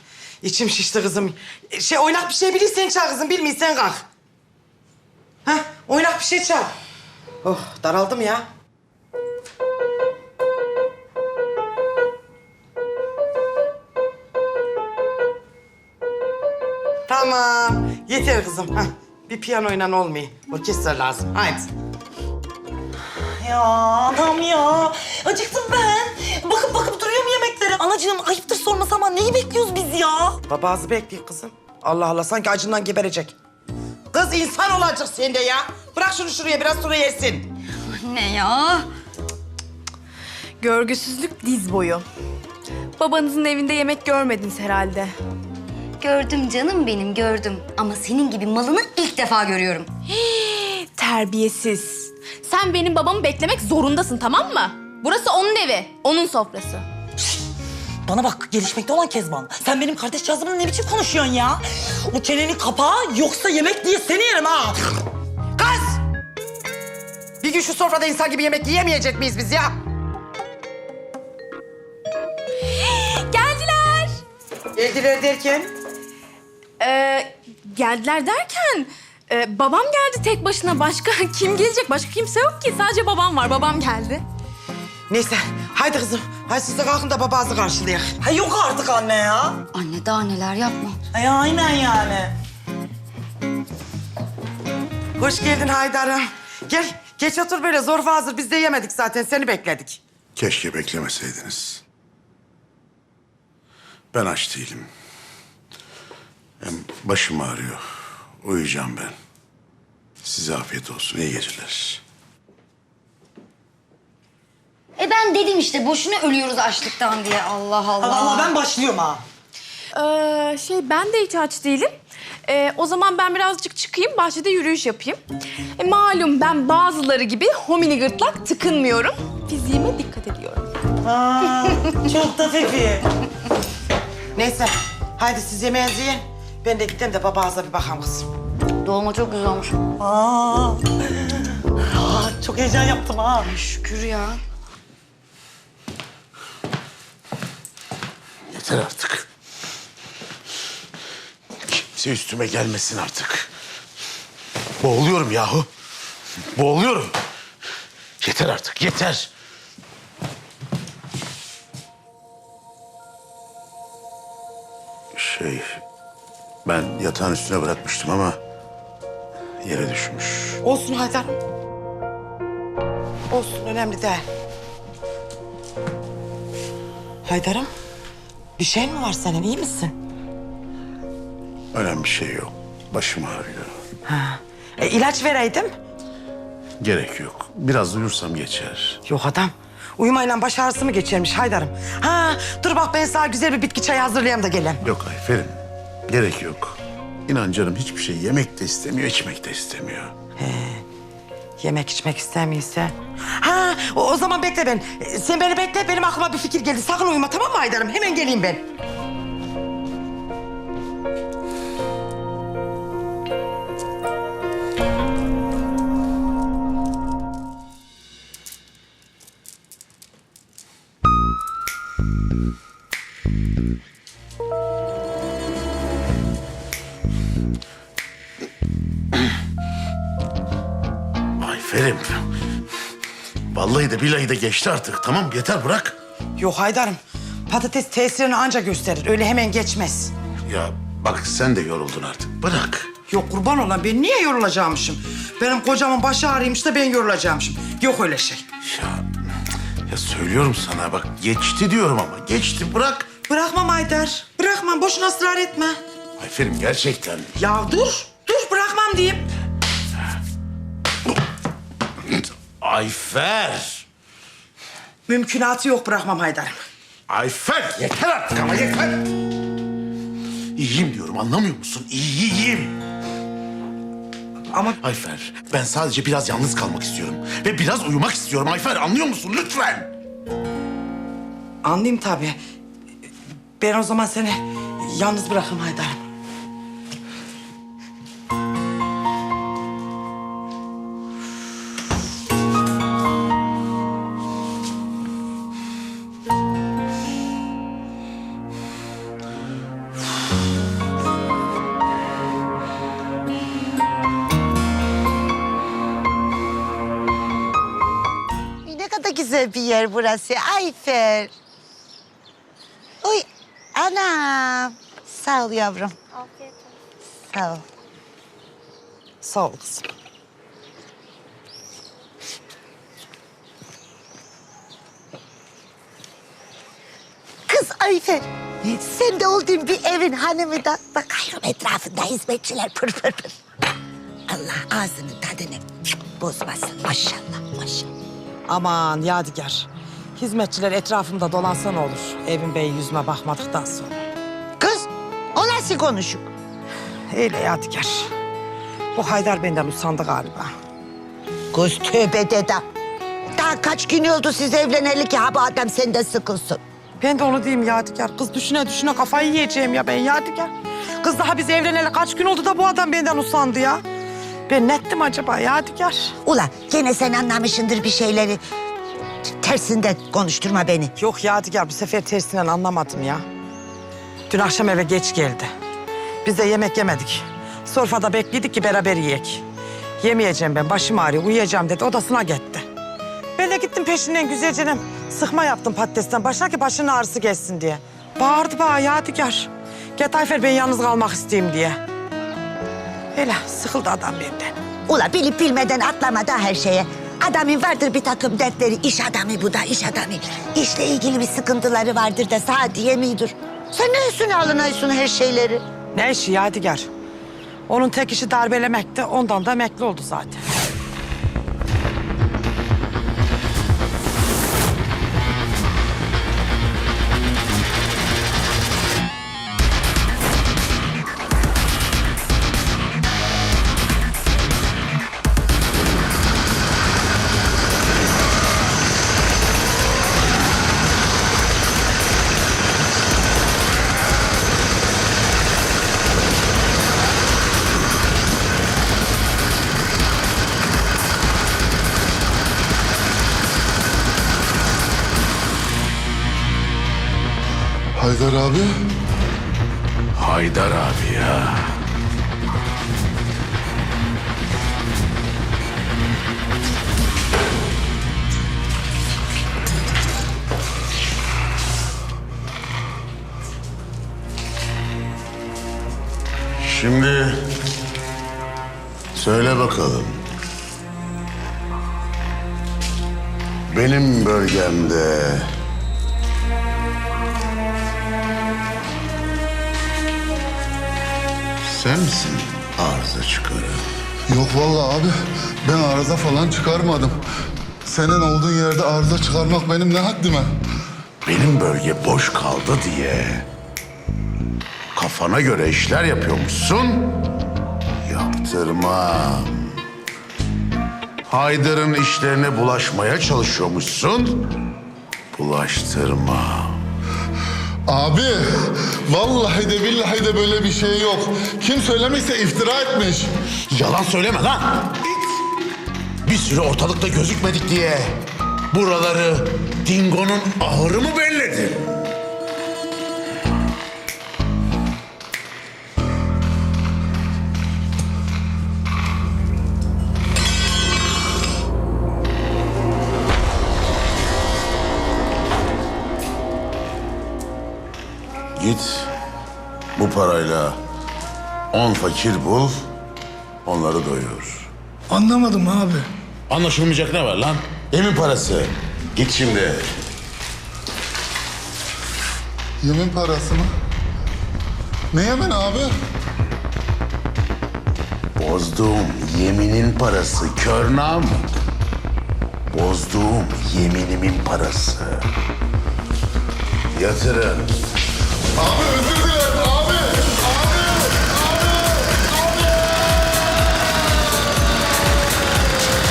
içim şişti kızım. Şey oynak bir şey bilirsen çal kızım bilmiyorsan kalk. Hah oynak bir şey çal. Oh daraldım ya. Tamam. Yeter kızım. Hah, bir piyanoyla olmuyor. Orkestra lazım. Haydi. Ya anam ya. Acıktım ben. Bakıp bakıp yemeklere. Anacığım ayıptır sorması ama neyi bekliyoruz biz ya? Babazı bekliyor kızım. Allah Allah sanki acından geberecek. Kız insan olacak sen de ya. Bırak şunu şuraya biraz sonra yersin. Ne ya? Görgüsüzlük diz boyu. Babanızın evinde yemek görmediniz herhalde. Gördüm canım benim gördüm. Ama senin gibi malını ilk defa görüyorum. Terbiyesiz. Sen benim babamı beklemek zorundasın tamam mı? Burası onun evi, onun sofrası. Bana bak gelişmekte olan Kezban. Sen benim kardeş cazımla ne biçim konuşuyorsun ya? O çenenin kapağı yoksa yemek diye seni yerim ha. Kız! Bir gün şu sofrada insan gibi yemek yiyemeyecek miyiz biz ya? Geldiler. Geldiler derken? Ee, geldiler derken e, babam geldi tek başına. Başka kim gelecek? Başka kimse yok ki. Sadece babam var. Babam geldi. Neyse haydi kızım. Haydi siz de kalkın da babazı karşılayalım. Ha yok artık anne ya. Anne daha neler yapma. Ay aynen yani. Hoş geldin Haydar'ım. Gel, geç otur böyle zorba hazır. Biz de yemedik zaten, seni bekledik. Keşke beklemeseydiniz. Ben aç değilim. Hem başım ağrıyor. Uyuyacağım ben. Size afiyet olsun. İyi geceler. E ben dedim işte boşuna ölüyoruz açlıktan diye. Allah Allah. Ha, vallahi ben başlıyorum ha. Ee, şey ben de hiç aç değilim. Ee, o zaman ben birazcık çıkayım, bahçede yürüyüş yapayım. E, malum ben bazıları gibi homini gırtlak tıkınmıyorum. Fiziğime dikkat ediyorum. Aa, çok da fefi. Neyse, haydi siz yemeğinizi yiyin. Ben de gideyim de babağıza bir bakayım kızım. Dolma çok güzel olmuş. Aa. Aa, çok heyecan yaptım ha. Şükür ya. Yeter artık. Kimse üstüme gelmesin artık. Boğuluyorum yahu. Boğuluyorum. Yeter artık, yeter. Şey, ben yatağın üstüne bırakmıştım ama yere düşmüş. Olsun Haydar'ım. Olsun, önemli değil. Haydar'ım, bir şeyin mi var senin, iyi misin? Önemli bir şey yok. Başım ağrıyor. Ha. E, ilaç vereydim. Gerek yok. Biraz uyursam geçer. Yok adam. Uyumayla baş ağrısı mı geçirmiş Haydar'ım? Ha, dur bak ben sana güzel bir bitki çayı hazırlayayım da geleyim. Yok Ayfer'im. Gerek yok. İnan canım hiçbir şey yemek de istemiyor, içmek de istemiyor. Yemek içmek istemiyorsa. Ha, o, o zaman bekle ben. Sen beni bekle, benim aklıma bir fikir geldi. Sakın uyuma tamam mı Haydar'ım? Hemen geleyim ben. Ayfer'im. Vallahi de billahi de geçti artık. Tamam yeter bırak. Yok Haydar'ım. Patates tesirini anca gösterir. Öyle hemen geçmez. Ya bak sen de yoruldun artık. Bırak. Yok kurban olan ben niye yorulacağımışım? Benim kocamın başı ağrıymış da ben yorulacağımışım. Yok öyle şey. Ya, ya söylüyorum sana bak geçti diyorum ama. Geçti bırak. Bırakmam Haydar. Bırakmam. Boşuna ısrar etme. Ayfer'im gerçekten. Ya dur. Dur bırakmam diyeyim. Ayfer. Mümkünatı yok bırakmam Haydar'ım. Ayfer yeter artık ama yeter. İyiyim diyorum anlamıyor musun? İyiyim. Ama Ayfer ben sadece biraz yalnız kalmak istiyorum. Ve biraz uyumak istiyorum Ayfer anlıyor musun lütfen? anlayayım tabii. Ben o zaman seni yalnız bırakayım Haydar'ım. Güzel bir yer burası Ayfer. Uy anam. Sağ ol yavrum. Sağ ol. Sağ ol kızım. Kız Ayfer. Sen de oldun bir evin hanımı da. Bakıyorum etrafında hizmetçiler pır pır pır. Allah ağzının tadını bozmasın maşallah maşallah. Aman Yadigar. Hizmetçiler etrafımda dolansa ne olur? Evin beyi yüzüme bakmadıktan sonra. Kız o nasıl konuşuk? Öyle Yadigar. Bu Haydar benden usandı galiba. Kız tövbe dede. Daha kaç gün oldu siz evleneli ki ha bu adam senden sıkılsın. Ben de onu diyeyim Yadigar. Kız düşüne düşüne kafayı yiyeceğim ya ben Yadigar. Kız daha biz evleneli kaç gün oldu da bu adam benden usandı ya. Ben ne ettim acaba Yadigar? Ula gene sen anlamışsındır bir şeyleri. Tersinden konuşturma beni. Yok Yadigar bu sefer tersinden anlamadım ya. Dün akşam eve geç geldi. Biz de yemek yemedik. Sofrada bekledik ki beraber yiyek. Yemeyeceğim ben başım ağrıyor uyuyacağım dedi odasına gitti. Ben de gittim peşinden güzelce sıkma yaptım patatesten başına ki başının ağrısı geçsin diye. Bağırdı bana Yadigar. Gel Ayfer ben yalnız kalmak isteyeyim diye. Öyle sıkıldı adam benden. Ula bilip bilmeden atlama da her şeye. Adamın vardır bir takım dertleri. İş adamı bu da iş adamı. İşle ilgili bir sıkıntıları vardır da sağ diyemiyordur. Sen ne üstüne alınıyorsun her şeyleri? Ne işi Yadigar? Onun tek işi darbelemekti. Ondan da emekli oldu zaten. Haydar abi. Haydar abi ya. Şimdi söyle bakalım. Benim bölgemde sen misin arıza çıkaran? Yok vallahi abi. Ben arıza falan çıkarmadım. Senin olduğun yerde arıza çıkarmak benim ne haddime? Benim bölge boş kaldı diye kafana göre işler yapıyormuşsun. Yaptırmam. Haydar'ın işlerine bulaşmaya çalışıyormuşsun. Bulaştırmam. Abi vallahi de billahi de böyle bir şey yok. Kim söylemişse iftira etmiş. Yalan söyleme lan. Bir süre ortalıkta gözükmedik diye buraları Dingo'nun ahırı mı belledin? Parayla on fakir bul, onları doyur. Anlamadım abi. Anlaşılmayacak ne var lan? Emin parası. Git şimdi. Yemin parası mı? Ne yemin abi? Bozduğum yeminin parası kör namık. Bozduğum yeminimin parası. Yatırın. Abi özür